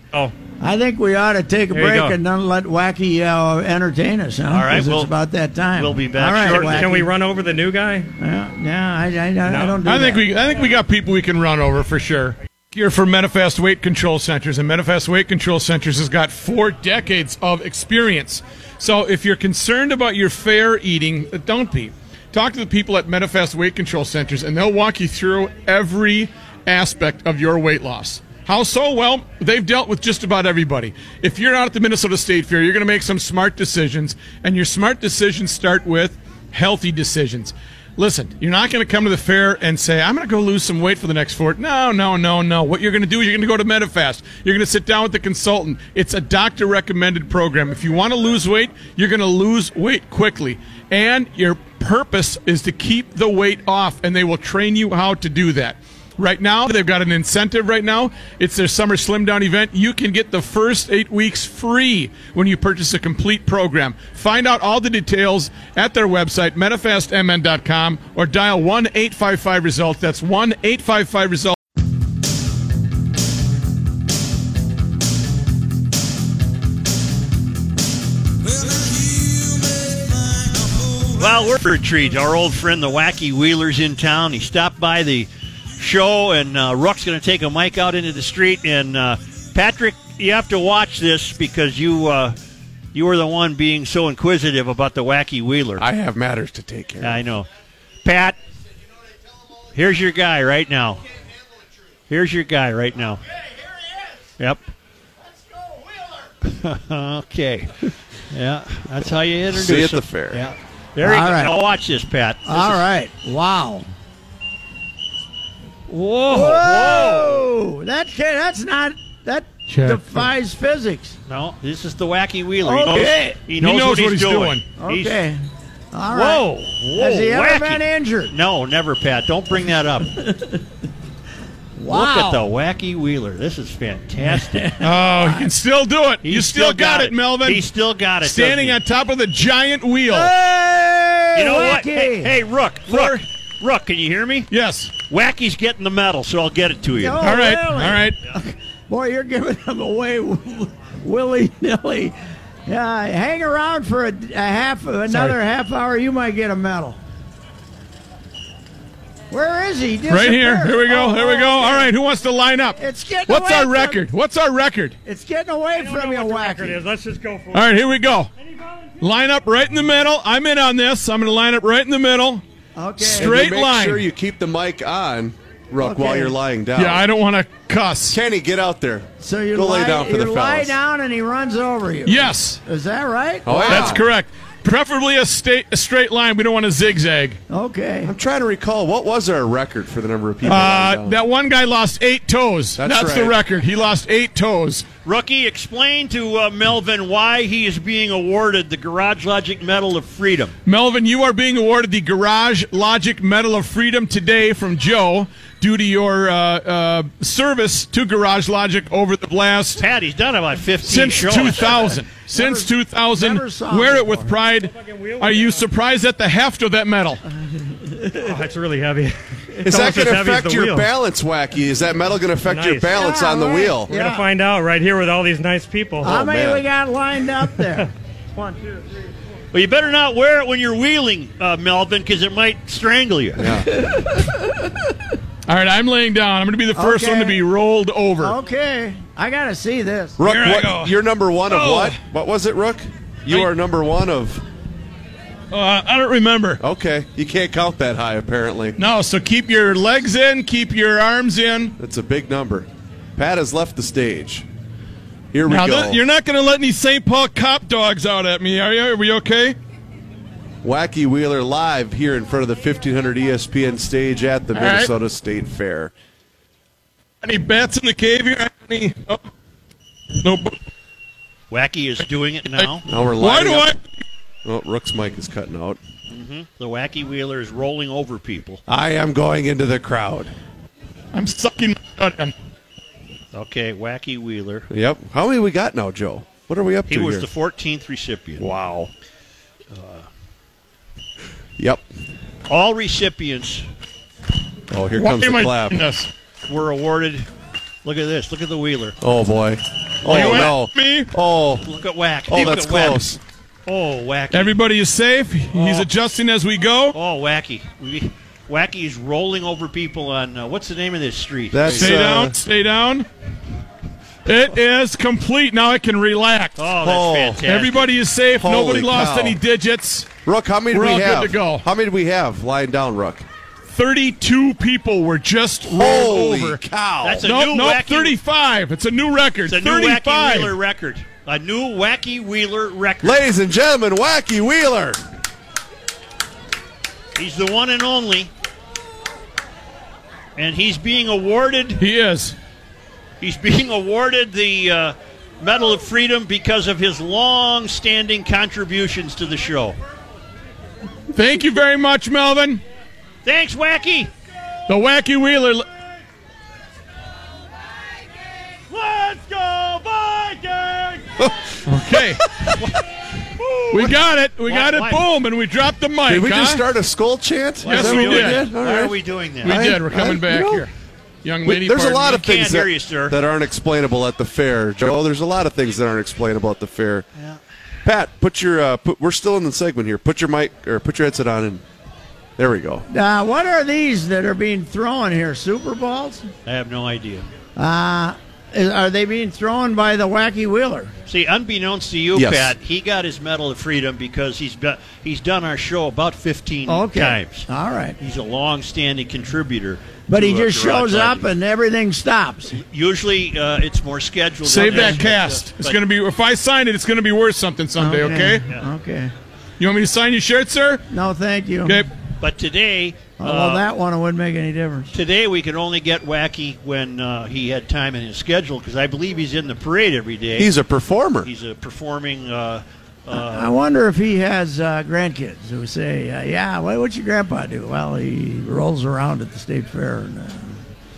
Oh, I think we ought to take a There you break go. and then let Wacky uh, entertain us. Huh? All right, 'Cause we'll- it's about that time. we'll be back All right, shortly. Wacky. can we run over the new guy? Yeah, yeah, I, I, I, I don't do I think that. we I think we got people we can run over for sure. Here for Metafast Weight Control Centers, and Metafast Weight Control Centers has got four decades of experience. So if you're concerned about your fair eating, don't be. Talk to the people at Metafast Weight Control Centers, and they'll walk you through every aspect of your weight loss. How so? Well, they've dealt with just about everybody. If you're out at the Minnesota State Fair, you're going to make some smart decisions, and your smart decisions start with healthy decisions. Listen, you're not going to come to the fair and say, I'm going to go lose some weight for the next four. No, no, no, no. What you're going to do is you're going to go to MetaFast. You're going to sit down with the consultant. It's a doctor recommended program. If you want to lose weight, you're going to lose weight quickly. And your purpose is to keep the weight off, and they will train you how to do that. Right now, they've got an incentive right now. It's their Summer Slim Down event. You can get the first eight weeks free when you purchase a complete program. Find out all the details at their website, metafastmn.com, or dial 1 855 result. That's 1 855 result. Well, we're for a treat. Our old friend, the Wacky Wheeler's in town. He stopped by the show, and uh, Rook's going to take a mic out into the street. And uh, Patrick, you have to watch this because you uh, you were the one being so inquisitive about the Wacky Wheeler. I have matters to take care of. I know. Pat, here's your guy right now. Here's your guy right now. Yep. okay. Yeah, that's how you introduce See you at the him. fair. Yeah. There you All go. right. Now watch this, Pat. This All is- right. Wow. Whoa. Whoa! That ca- that's not that Check. defies physics. No, this is the wacky wheeler. Okay. He knows, he knows what, he's, doing. He's- Okay. All right. whoa. Whoa. Has he ever wacky. been injured? No, never, Pat. Don't bring that up. Wow. Look at the wacky wheeler. This is fantastic. Oh, you can still do it. He you still, got, it, Melvin. He still got it. Standing on doesn't top of the giant wheel. he? Hey, You know what? Wacky! Hey, hey, Rook. Rook. Rook, can you hear me? Yes. Wacky's getting the medal, so I'll get it to you. Oh, All right. really? All right. Boy, you're giving them away willy nilly. Yeah, hang around for a, a half, another half hour. You might get a medal. Where is he? He Right here. disappeared. Here we go. Oh, Here we oh, go. All okay. right. Who wants to line up? It's getting What's away our from- record? What's our record? It's getting away I don't from know you, what the record wacky. is. Let's just go for it. All right, here we go. Any volunteers? Line up right in the middle. I'm in on this. I'm going to line up right in the middle. Okay. And Straight make line. sure you keep the mic on, Rook, Okay. while you're lying down. Yeah, I don't want to cuss. Kenny, get out there. So you Go lie, lay down for you the lie fellas. down and he runs over you. Yes, Is that right? Oh, yeah. that's correct. Preferably a, sta a straight line. We don't want to zigzag. Okay. I'm trying to recall what was our record for the number of people. lying Uh, down? that one guy lost eight toes. That's the right. record. He lost eight toes. Rookie, explain to uh, Melvin why he is being awarded the Garage Logic Medal of Freedom. Melvin, you are being awarded the Garage Logic Medal of Freedom today from Joe due to your uh, uh, service to Garage Logic over the last Pat, he's done about 15 since shows. 2000. Since Never- 2000, never saw him wear it before. with pride. Are you surprised at the heft of that medal? Oh, that's really heavy. Is that Almost as going to heavy as affect the your wheel. balance, Wacky? Is that metal going to affect your Nice. balance Yeah, on the right. wheel? We're Yeah. gonna find out right here with all these nice people. How Oh, many man. we got lined up there? One, two, three, four. Well, you better not wear it when you're wheeling, uh, Melvin, because it might strangle you. All right, I'm laying down. I'm going to be the first Okay. one to be rolled over. Okay, I gotta see this. Rook, Here I what- go. you're number one of Oh. what? What was it, Rook? You I- are number one of. Uh, I don't remember. Okay, you can't count that high apparently. No, so keep your legs in, keep your arms in. That's a big number. Pat has left the stage. Here we Now, go. th- you're not going to let any St. Paul cop dogs out at me, are you? Are we okay? Wacky Wheeler live here in front of the E 1500 ESPN stage at the right. Minnesota State Fair. Any bats in the cave here? Any? Oh. Nope. Wacky is doing it now. Now we're Why lining do I? up. Oh, Rook's mic is cutting out. Mm-hmm. The Wacky Wheeler is rolling over people. I am going into the crowd. I'm sucking my gut in. Okay, Wacky Wheeler. Yep. How many we got now, Joe? What are we up He to was here? the 14th recipient. Uh, wow. yep. All recipients Oh, here Why comes the am I clap. doing this? were awarded. Look at this. Look at the Wheeler. Oh boy. Oh you at no. me? Oh. Look at Wack. Oh, Look that's at Wack. close. Oh, Wacky. Everybody is safe. Oh. He's adjusting as we go. oh, Wacky. We, wacky is rolling over people on uh, what's the name of this street? That's Stay uh, down. Stay down. It is complete. Now I can relax. oh, that's oh, fantastic. Everybody is safe. Holy Nobody lost cow. any digits. Rook. How many do We're we all good have? to go. How many do we have lying down, Rook? 32 people were just rolled Holy over. cow! That's a Nope, new nope, wacky. 35. It's a new It's record. a new 35. Wacky Wheeler record. A new Wacky Wheeler record. Ladies and gentlemen, Wacky Wheeler. He's the one and only. And he's being awarded. He is. He's being awarded the uh, Medal of Freedom because of his long-standing contributions to the show. Thank you very much, Melvin. Thanks, Wacky. The Wacky Wheeler. Let's go Vikings! Okay. we got it. We got it. Why- why- Boom. And we dropped the mic. Did we just huh? start a skull chant? Yes, Is that we what did. All Why are right. we doing that? We I- did. We're I- coming you back know, here. Young We- lady. there's a pardon lot me. of things can't that, hear you, sir. that aren't explainable at the fair, Joe. Oh, There's a lot of things that aren't explainable at the fair. Pat, put your uh, put, we're still in the segment here. Put your mic or put your headset on, and there we go. Uh, what are these that are being thrown here? Super balls? I have no idea. Uh, is, are they being thrown by the wacky wheeler? See, unbeknownst to you, Yes. Pat, he got his Medal of Freedom because he's be- he's done our show about 15 Okay. times. All right. He's a long-standing contributor. But he to, uh, just Garage shows up Lightning. and everything stops. usually uh, it's more scheduled. Save than that this, cast. but, It's going to be. If I sign it, it's going to be worth something someday. Okay. Okay. You want me to sign your shirt, sir? No, thank you. Okay. But today, Oh, uh, well, that one wouldn't make any difference. today we could only get wacky when uh, he had time in his schedule because I believe he's in the parade every day. He's a performer. he's a performing. Uh, I wonder if he has uh, grandkids who say, uh, "Yeah, what, what's your grandpa do?" Well, he rolls around at the state fair and, uh,